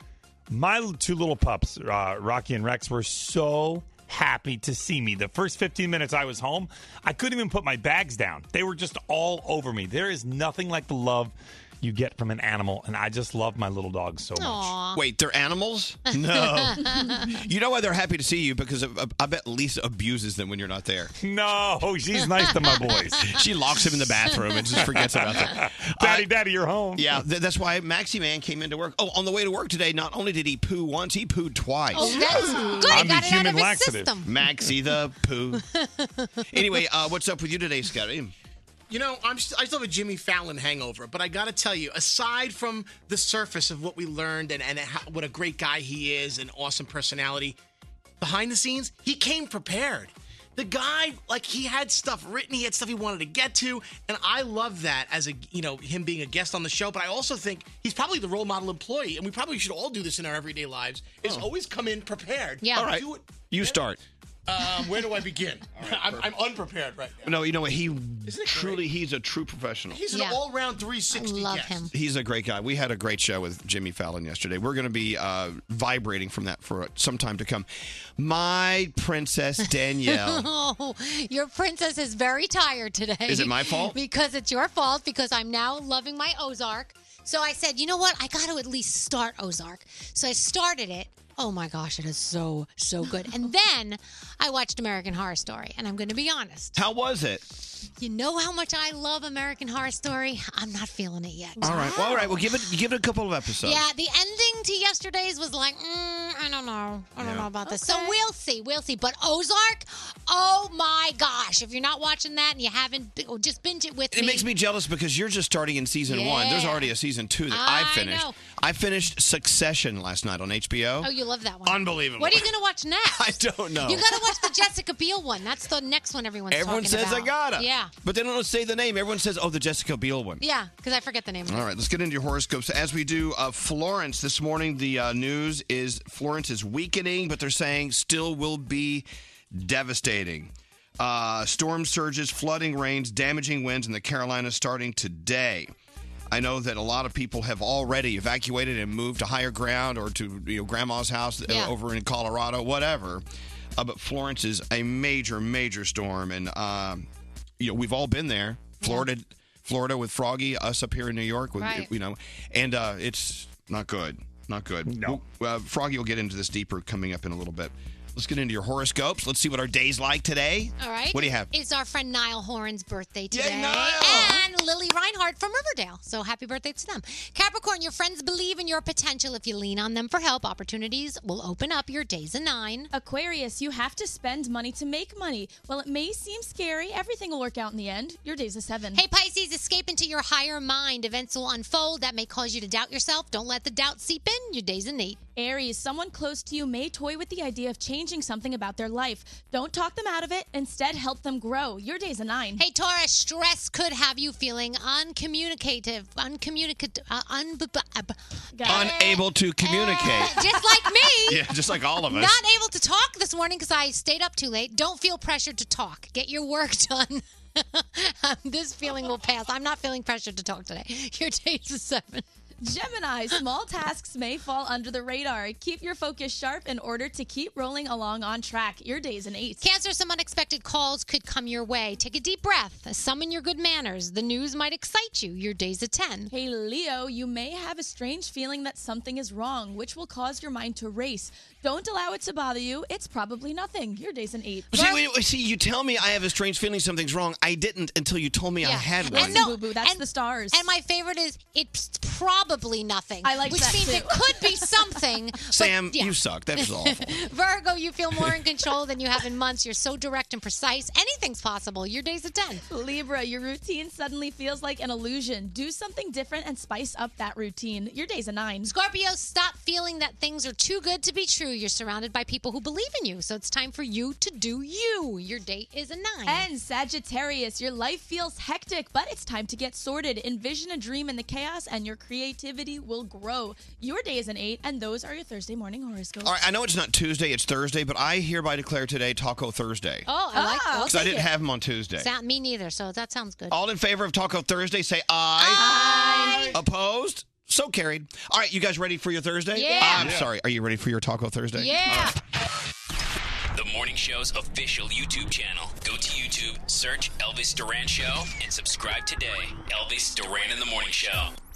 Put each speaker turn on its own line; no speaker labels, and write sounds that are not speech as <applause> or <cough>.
My l- two little pups, uh, Rocky and Rex, were so happy to see me. The first 15 minutes I was home, I couldn't even put my bags down. They were just all over me. There is nothing like the love you get from an animal, and I just love my little dogs so much.
Wait, they're animals?
<laughs>
<laughs> No. you know why they're happy to see you? Because of, of- I bet Lisa abuses them when you're not there.
No, she's nice to my boys.
she locks him in the bathroom and just forgets about them.
Daddy, daddy, you're home.
Yeah, th- that's why Maxi Man came into work. Oh, on the way to work today, not only did he poo once, he pooed twice.
Oh, that's good. He I'm the got it out human of his laxative. system.
Maxi the poo.
<laughs>
anyway, uh, what's up with you today, Scotty?
You know, I'm st- I still have a Jimmy Fallon hangover, but I gotta tell you, aside from the surface of what we learned and and how, what a great guy he is and awesome personality, behind the scenes, he came prepared. The guy, like he had stuff written, he had stuff he wanted to get to, and I love that as a you know him being a guest on the show. But I also think he's probably the role model employee, and we probably should all do this in our everyday lives: is always come in prepared.
Oh. All right.
Do it.
You start.
Um, where do I begin? <laughs> I'm, I'm unprepared right now.
No, you know what? He truly, he's a true professional.
He's an all-round 360 guest.
He's a great guy. We had a great show with Jimmy Fallon yesterday. We're going to be uh, vibrating from that for some time to come. My princess Danielle.
oh, <laughs> your princess is very tired today.
Is it my fault?
Because it's your fault. Because I'm now loving my Ozark. So I said, you know what? I got to at least start Ozark. So I started it. Oh my gosh, it is so so good.
<laughs>
And then I watched American Horror Story, and I'm going to be honest.
How was it?
You know how much I love American Horror Story. I'm not feeling it yet.
All right. Well, all right. Well, give it give it a couple of episodes.
Yeah, the ending to yesterday's was like, mm, I don't know. I don't
Yeah.
know about this. So we'll see. We'll see. But Ozark, oh my gosh. If you're not watching that and you haven't, b- oh, just binge it with
It
me.
makes me jealous because you're just starting in season one. There's
Yeah.
already a season two that
I
I, finished.
know.
I finished Succession last night on HBO.
Oh, you love that one.
Unbelievable.
What are you going to watch next?
<laughs> I don't know.
You got to watch the Jessica Biel one. That's the next one everyone's
Everyone
talking
says I
about.
gotta.
Yeah.
But they don't say the name. Everyone says, oh, the Jessica Biel one.
Yeah, because I forget the name of it.
All right, let's get into your horoscopes. As we do, uh, Florence this morning, the uh, news is Florence is weakening, but they're saying still will be devastating. Uh, storm surges, flooding rains, damaging winds in the Carolinas starting today. I know that a lot of people have already evacuated and moved to higher ground or to you know, grandma's house uh,
Yeah.
over in Colorado, whatever. Uh, but Florence is a major, major storm, and um, you know we've all been there. Florida, Florida with Froggy, us up here in New York, with,
Right.
you know, and uh, it's not good, not good. No, uh, Froggy will get into this deeper coming up in a little bit. Let's get into your horoscopes. Let's see what our day's like today.
All right.
What do you have?
It's our friend Niall Horan's birthday today. And Lily Reinhardt from Riverdale. So happy birthday to them. Capricorn, your friends believe in your potential. If you lean on them for help, opportunities will open up your days a nine.
<laughs> Aquarius, you have to spend money to make money. While it may seem scary, everything will work out in the end. Your day's a seven.
Hey, Pisces, escape into your higher mind. Events will unfold that may cause you to doubt yourself. Don't let the doubt seep in. Your day's an eight.
Aries, someone close to you may toy with the idea of changing something about their life. Don't talk them out of it. Instead, help them grow. Your day's a nine.
Hey, Taurus, stress could have you feeling uncommunicative, uncommunicative, uh, un-
Unable to communicate.
<laughs> just like me.
yeah, just like all of us.
Uh, Not able to talk this morning because I stayed up too late. Don't feel pressured to talk. Get your work <laughs> done. Um, this feeling will pass. I'm not feeling pressured to talk today. <laughs> Your day's <laughs> a <laughs> seven.
Gemini, small tasks may fall under the radar. Keep your focus sharp in order to keep rolling along on track. Your day's an eight.
Cancer, some unexpected calls could come your way. Take a deep breath. Summon your good manners. The news might excite you. Your day's a 10.
Hey, Leo, you may have a strange feeling that something is wrong, which will cause your mind to race. Don't allow it to bother you. It's probably nothing. Your day's an eight.
See, wait, see, you tell me I have a strange feeling something's wrong. I didn't until you told me I had one.
And no, boo boo. That's the stars.
And my favorite is it's probably. probably nothing. I like which
that,
means
too.
it could
<laughs>
be something. but-
Sam,
yeah.
you suck. That
<laughs>
is awful.
Virgo, you feel more in control than you have in months. You're so direct and precise. Anything's possible. Your day's a 10.
Libra, your routine suddenly feels like an illusion. Do something different and spice up that routine. Your day's a nine.
Scorpio, stop feeling that things are too good to be true. You're surrounded by people who believe in you, so it's time for you to do you. Your date is a nine.
And Sagittarius, your life feels hectic, but it's time to get sorted. Envision a dream in the chaos, and your creativity will grow. Your day is an eight, and those are your Thursday morning horoscopes.
All right, I know it's not Tuesday, it's Thursday, but I hereby declare today Taco Thursday.
Oh, I like I'll
Because I
take
didn't
it.
have them on Tuesday. Oh.
Sa- me neither, so that sounds good.
All in favor of Taco Thursday, say aye. Opposed? So carried. All right, you guys ready for your Thursday?
Yeah.
I'm
Yeah.
sorry. Are you ready for your Taco Thursday?
Yeah. The morning show's official YouTube channel. Go to YouTube, search Elvis Duran Show, and subscribe today. Elvis Duran in the Morning Show.